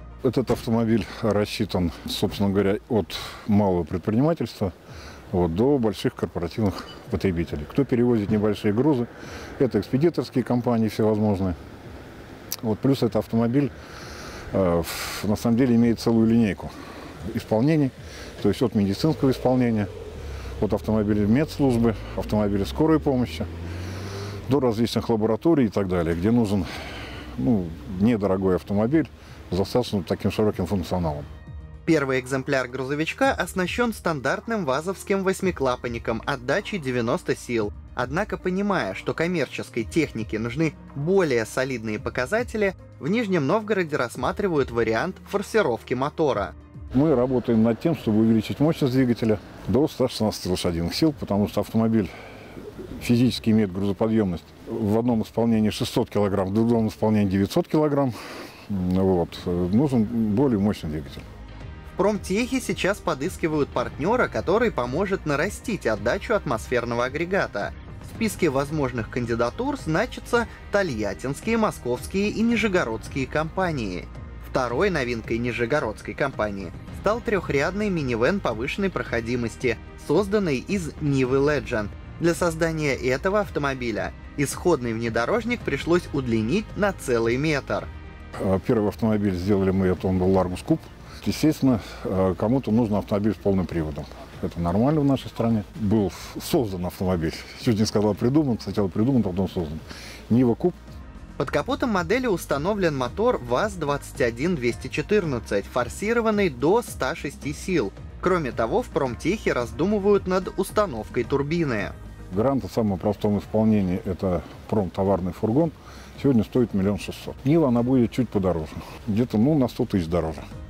Этот автомобиль рассчитан, собственно говоря, от малого предпринимательства вот, до больших корпоративных потребителей. Кто перевозит небольшие грузы, это экспедиторские компании всевозможные. Вот, плюс это автомобиль Э, на самом деле имеет целую линейку исполнений, то есть от медицинского исполнения, от автомобилей медслужбы, автомобилей скорой помощи, до различных лабораторий и так далее, где нужен ну, недорогой автомобиль с достаточно таким широким функционалом. Первый экземпляр грузовичка оснащен стандартным вазовским восьмиклапанником отдачей 90 сил, Однако, понимая, что коммерческой технике нужны более солидные показатели, в Нижнем Новгороде рассматривают вариант форсировки мотора. Мы работаем над тем, чтобы увеличить мощность двигателя до 116 лошадиных сил, потому что автомобиль физически имеет грузоподъемность в одном исполнении 600 кг, в другом исполнении 900 кг. Вот. Нужен более мощный двигатель. В промтехе сейчас подыскивают партнера, который поможет нарастить отдачу атмосферного агрегата – списке возможных кандидатур значатся тольяттинские, московские и нижегородские компании. Второй новинкой нижегородской компании стал трехрядный минивэн повышенной проходимости, созданный из Нивы Legend. Для создания этого автомобиля исходный внедорожник пришлось удлинить на целый метр. А, первый автомобиль сделали мы, это он был Largus Coupe. Естественно, а, кому-то нужен автомобиль с полным приводом. Это нормально в нашей стране. Был создан автомобиль. Чуть не сказал придуман. Сначала придуман, потом создан. Нива Куб. Под капотом модели установлен мотор ВАЗ-21214, форсированный до 106 сил. Кроме того, в промтехе раздумывают над установкой турбины. Грант в самом простом исполнении – это промтоварный фургон. Сегодня стоит миллион шестьсот. Нива, она будет чуть подороже. Где-то, ну, на 100 тысяч дороже.